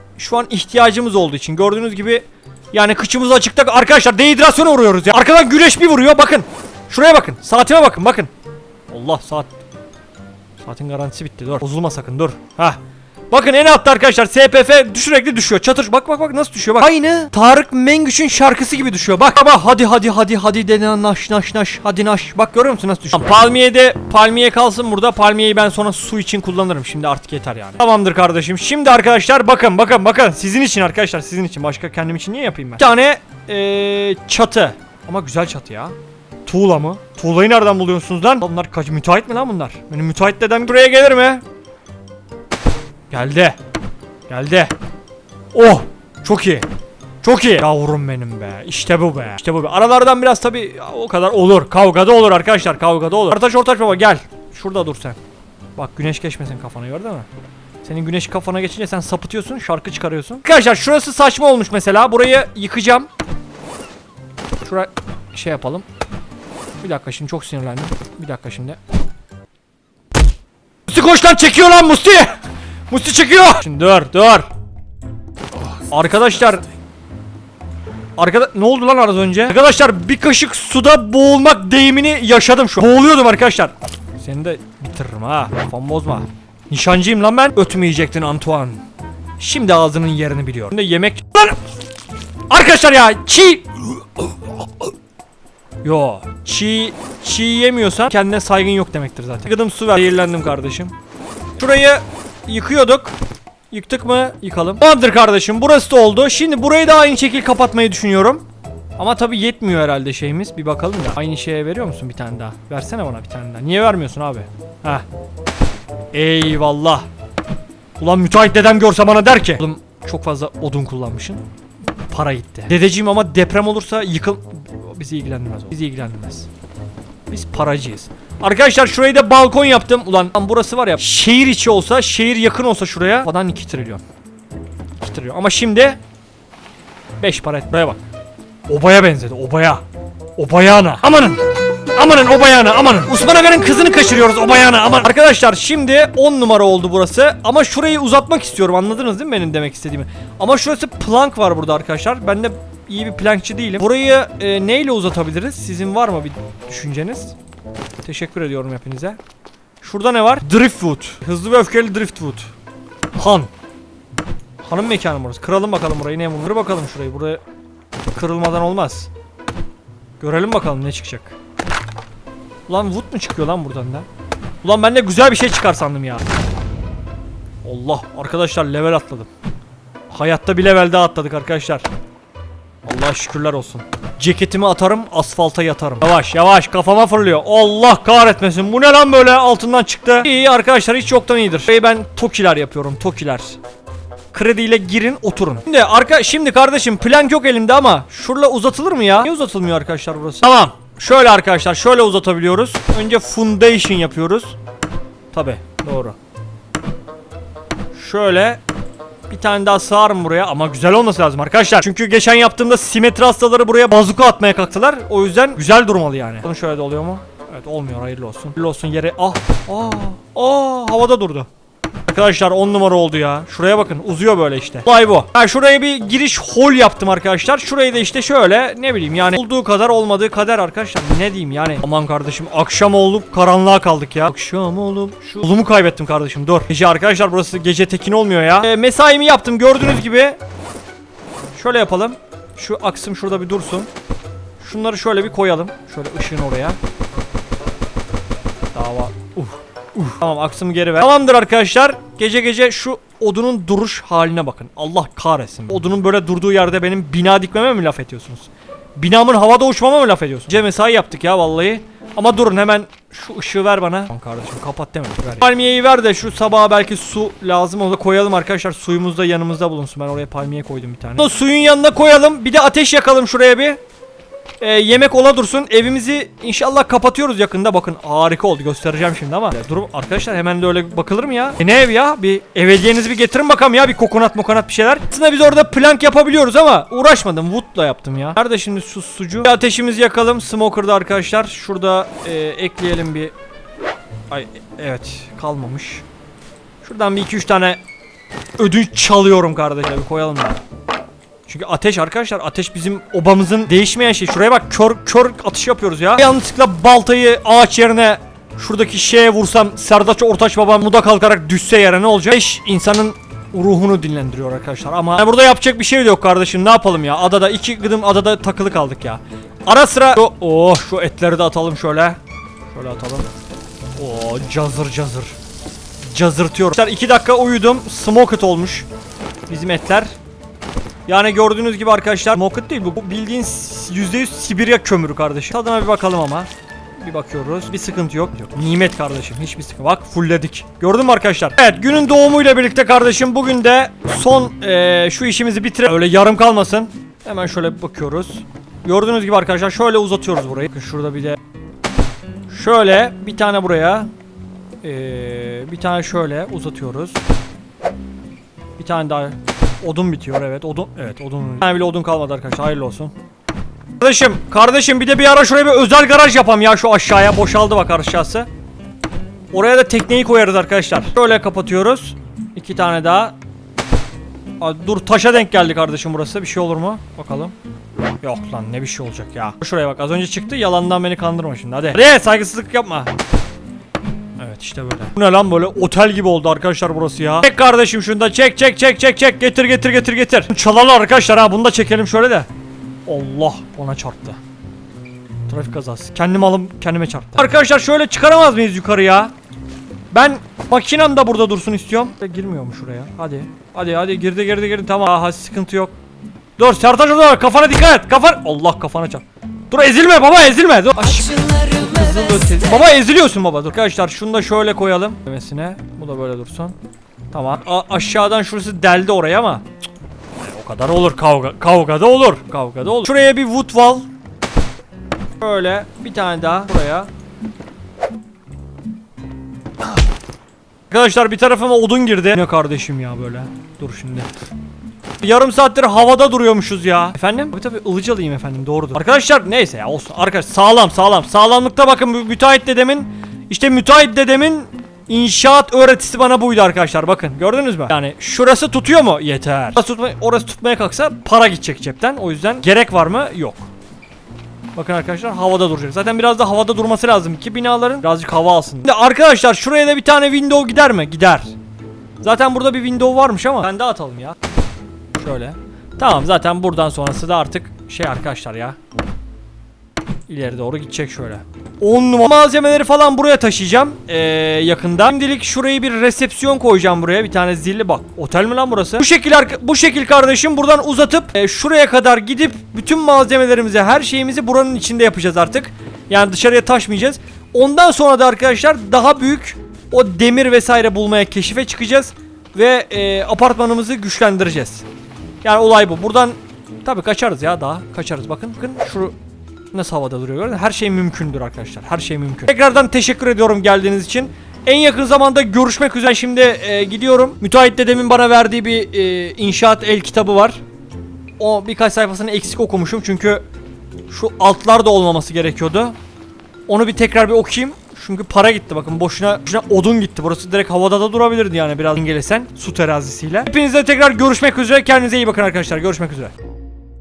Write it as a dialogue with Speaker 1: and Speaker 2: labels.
Speaker 1: şu an ihtiyacımız olduğu için gördüğünüz gibi yani kıçımız açıkta arkadaşlar dehidrasyona uğruyoruz ya. Arkadan güneş bir vuruyor bakın. Şuraya bakın. Saatime bakın bakın. Allah saat. Saatin garantisi bitti dur. Bozulma sakın dur. Hah. Bakın en altta arkadaşlar SPF sürekli düşüyor. Çatır bak bak bak nasıl düşüyor bak. Aynı Tarık Mengüç'ün şarkısı gibi düşüyor. Bak bak hadi hadi hadi hadi denen naş naş naş hadi naş. Bak görüyor musun nasıl düşüyor? Palmiye de palmiye kalsın burada. Palmiyeyi ben sonra su için kullanırım. Şimdi artık yeter yani. Tamamdır kardeşim. Şimdi arkadaşlar bakın bakın bakın. Sizin için arkadaşlar sizin için. Başka kendim için niye yapayım ben? Bir tane eee, çatı. Ama güzel çatı ya. Tuğla mı? Tuğlayı nereden buluyorsunuz lan? Bunlar kaç müteahhit mi lan bunlar? Benim müteahhit dedem buraya gelir mi? Geldi. Geldi. Oh! Çok iyi. Çok iyi. Yavrum benim be. İşte bu be. İşte bu be. Aralardan biraz tabi o kadar olur. Kavgada olur arkadaşlar. Kavgada olur. Ortaç ortaç baba gel. Şurada dur sen. Bak güneş geçmesin kafana gördün mü? Senin güneş kafana geçince sen sapıtıyorsun, şarkı çıkarıyorsun. Arkadaşlar şurası saçma olmuş mesela. Burayı yıkacağım. Şuraya şey yapalım. Bir dakika şimdi çok sinirlendim. Bir dakika şimdi. Musti koş lan çekiyor lan Musti. Musti çekiyor. Şimdi dur dur. Arkadaşlar Arkada ne oldu lan az önce? Arkadaşlar bir kaşık suda boğulmak deyimini yaşadım şu an. Boğuluyordum arkadaşlar. Seni de bitiririm ha. Kafamı bozma. Nişancıyım lan ben. Ötmeyecektin Antoine. Şimdi ağzının yerini biliyor. Şimdi yemek... Lan! Arkadaşlar ya çiğ... Yo çiğ çiğ yemiyorsan kendine saygın yok demektir zaten. Gıdım su ver. Zehirlendim kardeşim. Şurayı yıkıyorduk. Yıktık mı? Yıkalım. Tamamdır kardeşim. Burası da oldu. Şimdi burayı da aynı şekilde kapatmayı düşünüyorum. Ama tabi yetmiyor herhalde şeyimiz. Bir bakalım da. Aynı şeye veriyor musun bir tane daha? Versene bana bir tane daha. Niye vermiyorsun abi? Heh. Eyvallah. Ulan müteahhit dedem görse bana der ki. Oğlum çok fazla odun kullanmışsın. Para gitti. Dedeciğim ama deprem olursa yıkıl... Bizi ilgilendirmez o. Bizi ilgilendirmez. Biz paracıyız. Arkadaşlar şurayı da balkon yaptım. Ulan lan burası var ya şehir içi olsa, şehir yakın olsa şuraya falan 2 trilyon. 2 trilyon. Ama şimdi 5 para et. Buraya bak. Obaya benzedi. Obaya. Obayana. Amanın. Amanın obayana amanın. Osman Aga'nın kızını kaçırıyoruz obayana aman. Arkadaşlar şimdi 10 numara oldu burası. Ama şurayı uzatmak istiyorum anladınız değil mi benim demek istediğimi? Ama şurası plank var burada arkadaşlar. Ben de iyi bir plankçı değilim. Burayı e, neyle uzatabiliriz? Sizin var mı bir düşünceniz? Teşekkür ediyorum hepinize. Şurada ne var? Driftwood. Hızlı ve öfkeli Driftwood. Han. Hanım mekanı burası. Kıralım bakalım burayı ne bulur bakalım şurayı. Buraya kırılmadan olmaz. Görelim bakalım ne çıkacak. Ulan wood mu çıkıyor lan buradan da? Ulan ben de güzel bir şey çıkar sandım ya. Allah arkadaşlar level atladım. Hayatta bir level daha atladık arkadaşlar. Allah şükürler olsun. Ceketimi atarım asfalta yatarım. Yavaş yavaş kafama fırlıyor. Allah kahretmesin. Bu ne lan böyle altından çıktı. İyi arkadaşlar hiç yoktan iyidir. Burayı ben tokiler yapıyorum tokiler. Krediyle girin oturun. Şimdi arka şimdi kardeşim plank yok elimde ama şurla uzatılır mı ya? Niye uzatılmıyor arkadaşlar burası? Tamam. Şöyle arkadaşlar şöyle uzatabiliyoruz. Önce foundation yapıyoruz. Tabi doğru. Şöyle bir tane daha sığar mı buraya? Ama güzel olması lazım arkadaşlar. Çünkü geçen yaptığımda simetri hastaları buraya bazuka atmaya kalktılar. O yüzden güzel durmalı yani. Bunun şöyle de oluyor mu? Evet olmuyor hayırlı olsun. Hayırlı olsun yere. Ah. Aa. Aa havada durdu. Arkadaşlar 10 numara oldu ya. Şuraya bakın uzuyor böyle işte. Olay bu. Ha şuraya bir giriş hol yaptım arkadaşlar. Şurayı da işte şöyle ne bileyim yani olduğu kadar olmadığı kadar arkadaşlar. Ne diyeyim yani. Aman kardeşim akşam olup karanlığa kaldık ya. Akşam olup şu Ulumu kaybettim kardeşim dur. Gece arkadaşlar burası gece tekin olmuyor ya. E, mesaimi yaptım gördüğünüz gibi. Şöyle yapalım. Şu aksım şurada bir dursun. Şunları şöyle bir koyalım. Şöyle ışığın oraya. Dava. Uf. Uf. Tamam aksımı geri ver. Tamamdır arkadaşlar. Gece gece şu odunun duruş haline bakın. Allah kahretsin. Odunun böyle durduğu yerde benim bina dikmeme mi laf ediyorsunuz? Binamın havada uçmama mı laf ediyorsunuz? Gece mesai yaptık ya vallahi. Ama durun hemen şu ışığı ver bana. Tamam kardeşim kapat demedik ver. Palmiyeyi ver de şu sabaha belki su lazım onu da koyalım arkadaşlar. Suyumuz da yanımızda bulunsun. Ben oraya palmiye koydum bir tane. Suyun yanına koyalım. Bir de ateş yakalım şuraya bir. Ee, yemek ola dursun. Evimizi inşallah kapatıyoruz yakında. Bakın harika oldu. Göstereceğim şimdi ama. Durum arkadaşlar hemen de öyle bakılır mı ya? E ne ev ya? Bir ev hediyenizi bir getirin bakalım ya. Bir kokonat mokonat bir şeyler. Aslında biz orada plank yapabiliyoruz ama uğraşmadım. Wood'la yaptım ya. Nerede şimdi su sucu? Bir ateşimizi yakalım. Smoker'da arkadaşlar. Şurada e, ekleyelim bir. Ay evet kalmamış. Şuradan bir iki üç tane ödünç çalıyorum kardeşler. Bir koyalım ya. Çünkü ateş arkadaşlar ateş bizim obamızın değişmeyen şey. Şuraya bak kör kör atış yapıyoruz ya. Yanlışlıkla baltayı ağaç yerine şuradaki şeye vursam Serdaç Ortaç babam muda kalkarak düşse yere ne olacak? Ateş insanın ruhunu dinlendiriyor arkadaşlar ama yani burada yapacak bir şey yok kardeşim. Ne yapalım ya? Adada iki gıdım adada takılı kaldık ya. Ara sıra şu, oh şu etleri de atalım şöyle. Şöyle atalım. Oh cazır cazır. Cazırtıyor Arkadaşlar iki dakika uyudum. Smoked olmuş bizim etler yani gördüğünüz gibi arkadaşlar Smoked değil bu. Bu bildiğin s- %100 Sibirya kömürü kardeşim. Tadına bir bakalım ama. Bir bakıyoruz. Bir sıkıntı yok. yok. Nimet kardeşim. Hiçbir sıkıntı. Bak fullledik. Gördün mü arkadaşlar? Evet günün doğumuyla birlikte kardeşim bugün de son eee, şu işimizi bitirelim. Öyle yarım kalmasın. Hemen şöyle bir bakıyoruz. Gördüğünüz gibi arkadaşlar şöyle uzatıyoruz burayı. Bakın şurada bir de şöyle bir tane buraya eee, bir tane şöyle uzatıyoruz. Bir tane daha Odun bitiyor evet odun evet odun. Bir tane bile odun kalmadı arkadaşlar hayırlı olsun. Kardeşim kardeşim bir de bir ara şuraya bir özel garaj yapam ya şu aşağıya boşaldı bak aşağısı. Oraya da tekneyi koyarız arkadaşlar. Böyle kapatıyoruz. İki tane daha. Aa, dur taşa denk geldi kardeşim burası. Bir şey olur mu? Bakalım. Yok lan ne bir şey olacak ya. Şuraya bak az önce çıktı yalandan beni kandırma şimdi hadi. Hadi saygısızlık yapma. Evet işte böyle. Bu ne lan böyle otel gibi oldu arkadaşlar burası ya. Çek kardeşim şunu da çek çek çek çek çek getir getir getir getir. Çalarlar arkadaşlar ha bunu da çekelim şöyle de. Allah ona çarptı. Trafik kazası. Kendim alım kendime çarptı. Arkadaşlar şöyle çıkaramaz mıyız yukarıya? Ben makinem de burada dursun istiyorum. Girmiyor mu şuraya? Hadi. Hadi hadi girdi girdi girdi tamam. Aha sıkıntı yok. Dur Sertaç orada. Kafana dikkat. Kafan Allah kafana çarp. Dur ezilme baba ezilme. Dur. Hızlı. Baba eziliyorsun baba. Dur arkadaşlar şunu da şöyle koyalım. Demesine. Bu da böyle dursun. Tamam. A- aşağıdan şurası deldi oraya ama. Cık. O kadar olur kavga. Kavgada olur. Kavgada olur. Şuraya bir wood wall. Böyle bir tane daha buraya. Arkadaşlar bir tarafıma odun girdi. Ne kardeşim ya böyle. Dur şimdi. Yarım saattir havada duruyormuşuz ya. Efendim? Tabii tabii ılıcalıyım efendim doğrudur. Arkadaşlar neyse ya olsun. Arkadaş sağlam sağlam. Sağlamlıkta bakın müteahhit dedemin işte müteahhit dedemin inşaat öğretisi bana buydu arkadaşlar. Bakın gördünüz mü? Yani şurası tutuyor mu? Yeter. Orası, tutma- orası tutmaya kalksa para gidecek cepten. O yüzden gerek var mı? Yok. Bakın arkadaşlar havada duracak. Zaten biraz da havada durması lazım ki binaların birazcık hava alsın. Şimdi arkadaşlar şuraya da bir tane window gider mi? Gider. Zaten burada bir window varmış ama ben de atalım ya. Şöyle. Tamam zaten buradan sonrası da artık şey arkadaşlar ya. İleri doğru gidecek şöyle. 10 numara malzemeleri falan buraya taşıyacağım ee, yakında. Şimdilik şurayı bir resepsiyon koyacağım buraya. Bir tane zilli bak. Otel mi lan burası? Bu şekil bu şekil kardeşim buradan uzatıp e, şuraya kadar gidip bütün malzemelerimizi, her şeyimizi buranın içinde yapacağız artık. Yani dışarıya taşmayacağız. Ondan sonra da arkadaşlar daha büyük o demir vesaire bulmaya keşife çıkacağız ve e, apartmanımızı güçlendireceğiz. Yani olay bu. Buradan tabii kaçarız ya daha. Kaçarız. Bakın bakın şu nasıl havada duruyor gördün? Her şey mümkündür arkadaşlar. Her şey mümkün. Tekrardan teşekkür ediyorum geldiğiniz için. En yakın zamanda görüşmek üzere. Şimdi e, gidiyorum. Müteahhit dedemin bana verdiği bir e, inşaat el kitabı var. O birkaç sayfasını eksik okumuşum çünkü şu altlar da olmaması gerekiyordu. Onu bir tekrar bir okuyayım. Çünkü para gitti bakın boşuna, boşuna odun gitti. Burası direkt havada da durabilirdi yani biraz ingelesen su terazisiyle. Hepinizle tekrar görüşmek üzere. Kendinize iyi bakın arkadaşlar. Görüşmek üzere.